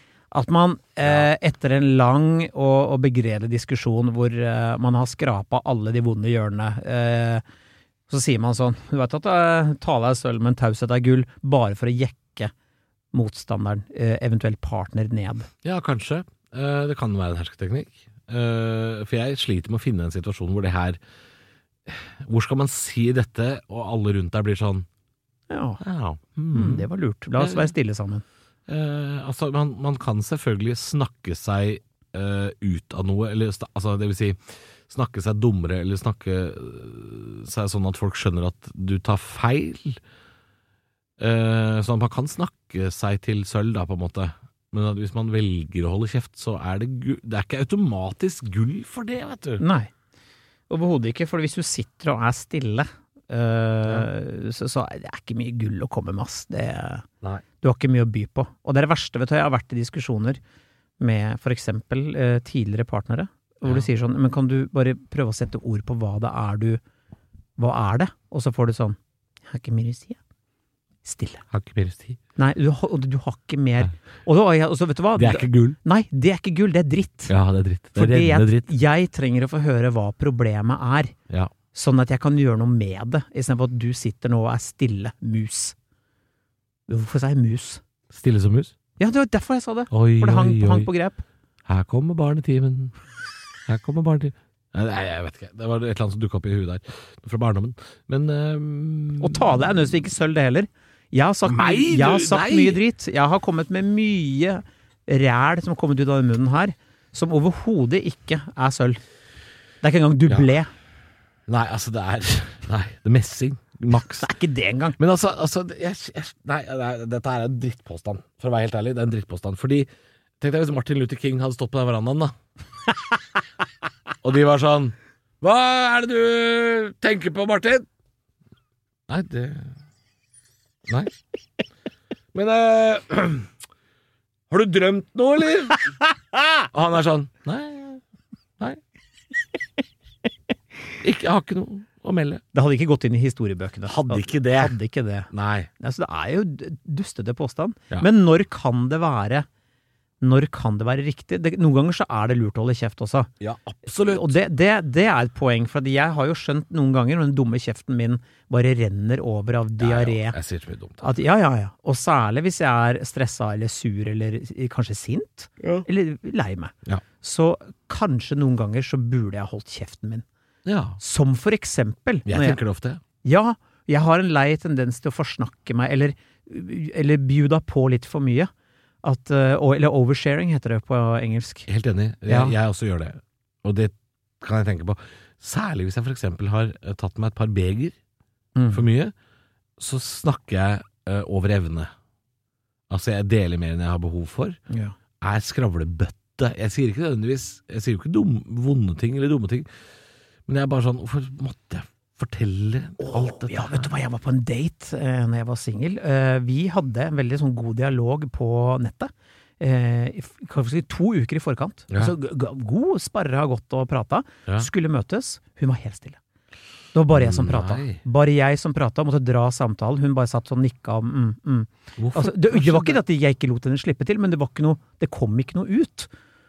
At man eh, etter en lang og, og begredelig diskusjon hvor eh, man har skrapa alle de vonde hjørnene, eh, så sier man sånn Du veit at eh, tale er sølv, men taushet er gull. Bare for å jekke motstanderen, eh, eventuelt partner, ned. Ja, kanskje. Eh, det kan være en hersketeknikk. Eh, for jeg sliter med å finne en situasjon hvor det her Hvor skal man si dette, og alle rundt deg blir sånn Ja, ja, mm, hmm. det var lurt. La oss være stille sammen. Eh, altså, man, man kan selvfølgelig snakke seg eh, ut av noe, eller sta- altså, det vil si snakke seg dummere, eller snakke eh, seg sånn at folk skjønner at du tar feil. Eh, sånn at man kan snakke seg til sølv, da, på en måte. Men at hvis man velger å holde kjeft, så er det gull. Det er ikke automatisk gull for det, vet du. Nei. Overhodet ikke, for hvis du sitter og er stille, øh, så, så er det ikke mye gull å komme med, ass. Det, Nei. du har ikke mye å by på. Og det er det verste, vet du. Jeg har vært i diskusjoner med for eksempel øh, tidligere partnere, hvor Ja. du sier sånn, men kan du bare prøve å sette ord på hva det er du Hva er det? Og så får du sånn, jeg har ikke mye å si, jeg. Stille. Har ikke mer tid. Nei, du, har- og du har ikke mer Og, da, har jeg- og så, vet du hva? Det er ikke gull. Nei, det er ikke gull, det er dritt. Ja, det er dritt. Det er Fordi rennende jeg, dritt. jeg trenger å få høre hva problemet er, Ja. sånn at jeg kan gjøre noe med det, istedenfor at du sitter nå og er stille mus. Hvorfor sa jeg mus? Stille som mus. Ja, det var derfor jeg sa det! Oi, For det hang, oi, oi. hang på grep. Her kommer barnetimen. Her kommer barnetimen. Nei, jeg vet ikke. Det var et eller annet som dukka opp i huet der. Fra barndommen. Men ehm, Og tale er nødvendigvis ikke sølv, det heller. Jeg har sagt, Nei, mye- jeg har du, sagt nei! mye dritt. Jeg har kommet med mye ræl som har kommet ut av den munnen her, som overhodet ikke er sølv. Det er ikke engang dublé. Nei, altså, det er Nei, det er messing. Maks. Det er ikke det engang. Men altså, altså jeg, jeg, nei, nei, dette her er en drittpåstand. For å være helt ærlig, det er en drittpåstand. Fordi Tenk deg hvis Martin Luther King hadde stått på den verandaen, da. Og de var sånn Hva er det du tenker på, Martin? Nei, det Nei. Men eh, Har du drømt noe, eller? Og han er sånn Nei. Nei. Ikke, jeg har ikke noe å melde. Det hadde ikke gått inn i historiebøkene. ikke det. Hadde ikke det. Nei. Altså, det er jo d- dustete påstand. Ja. Men når kan det være Når kan det være riktig? Det, noen ganger så er det lurt å holde kjeft også. Ja, absolutt. Og det, det, det er et poeng, for at jeg har jo skjønt noen ganger når den dumme kjeften min bare renner over av diaré. Jeg sier så mye dumt. At ja, ja, ja. Og særlig hvis jeg er stressa eller sur eller s- kanskje sint. Ja. Eller lei meg. Ja. Så kanskje noen ganger så burde jeg holdt kjeften min. Ja. Som for eksempel Jeg når jeg- tenker det ofte. ja, jeg har en lei tendens til å forsnakke meg, eller, eller bjuda på litt for mye. At, eh, og- eller oversharing heter det på engelsk. Helt enig. Jeg, Ja. jeg også gjør det. Og det kan jeg tenke på. Særlig hvis jeg f.eks. har eh, tatt meg et par beger for mye, så snakker jeg eh, over evne. Altså, jeg deler mer enn jeg har behov for. Ja. er skravlebøtte. Jeg sier ikke nødvendigvis Jeg sier jo ikke dum, vonde ting eller dumme ting, men jeg er bare sånn Hvorfor måtte jeg fortelle alt dette? ja, vet du hva, jeg var på en date eh, når jeg var singel. Eh, vi hadde en veldig sånn god dialog på nettet. Eh, i f- hva skal vi si, to uker i forkant. Ja. Så g- g- god sparra godt og prata. Ja. Skulle møtes. Hun var helt stille. Det var bare jeg som prata. Nei. Bare jeg som prata, måtte dra samtalen. Hun bare satt sånn nikka og mm, mm. Hvorfor? Altså, det, det var ikke det at jeg ikke lot henne slippe til, men det, var ikke noe, det kom ikke noe ut.